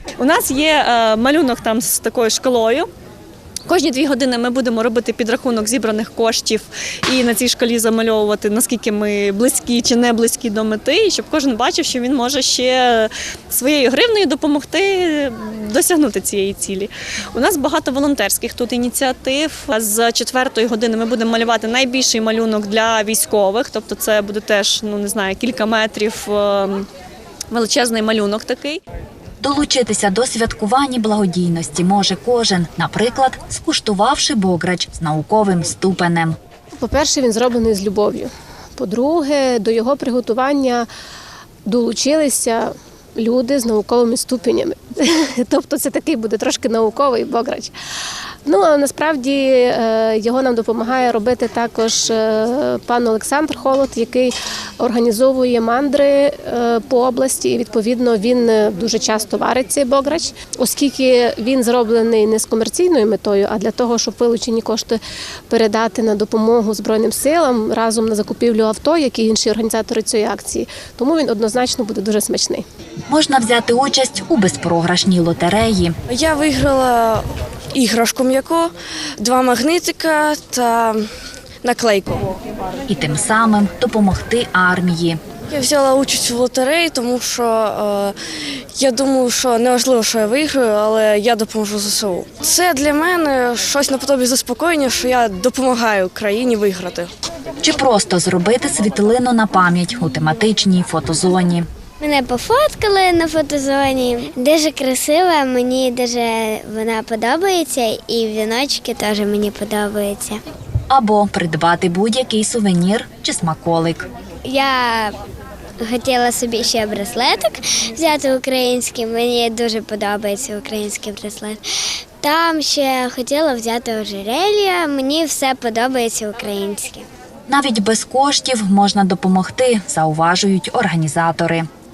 У нас є е, малюнок там з такою шкалою. Кожні дві години ми будемо робити підрахунок зібраних коштів і на цій шкалі замальовувати, наскільки ми близькі чи не близькі до мети, і щоб кожен бачив, що він може ще своєю гривнею допомогти досягнути цієї цілі. У нас багато волонтерських тут ініціатив. З четвертої години ми будемо малювати найбільший малюнок для військових, тобто це буде теж ну не знаю кілька метрів. е, Величезний малюнок такий. Долучитися до святкування благодійності може кожен, наприклад, скуштувавши бограч з науковим ступенем. По-перше, він зроблений з любов'ю. По-друге, до його приготування долучилися люди з науковими ступенями. Тобто це такий буде трошки науковий бограч. Ну а насправді е, його нам допомагає робити також е, пан Олександр Холод, який організовує мандри е, по області. І відповідно він дуже часто варить цей бограч, оскільки він зроблений не з комерційною метою, а для того, щоб вилучені кошти передати на допомогу Збройним силам разом на закупівлю авто, як і інші організатори цієї акції. Тому він однозначно буде дуже смачний. Можна взяти участь у безпрограшній лотереї. Я виграла іграшку м'яку, два магнитика та наклейку. і тим самим допомогти армії. Я взяла участь в лотереї, тому що е, я думаю, що не важливо, що я виграю, але я допоможу ЗСУ. Це для мене щось наподобі заспокоєння, що я допомагаю країні виграти. Чи просто зробити світлину на пам'ять у тематичній фотозоні. Мене пофоткали на фотозоні. Дуже красива, мені дуже вона подобається, і віночки теж мені подобаються. Або придбати будь-який сувенір чи смаколик. Я хотіла собі ще браслетик взяти український. Мені дуже подобається український браслет. Там ще хотіла взяти ожерелья. Мені все подобається українське. Навіть без коштів можна допомогти, зауважують організатори.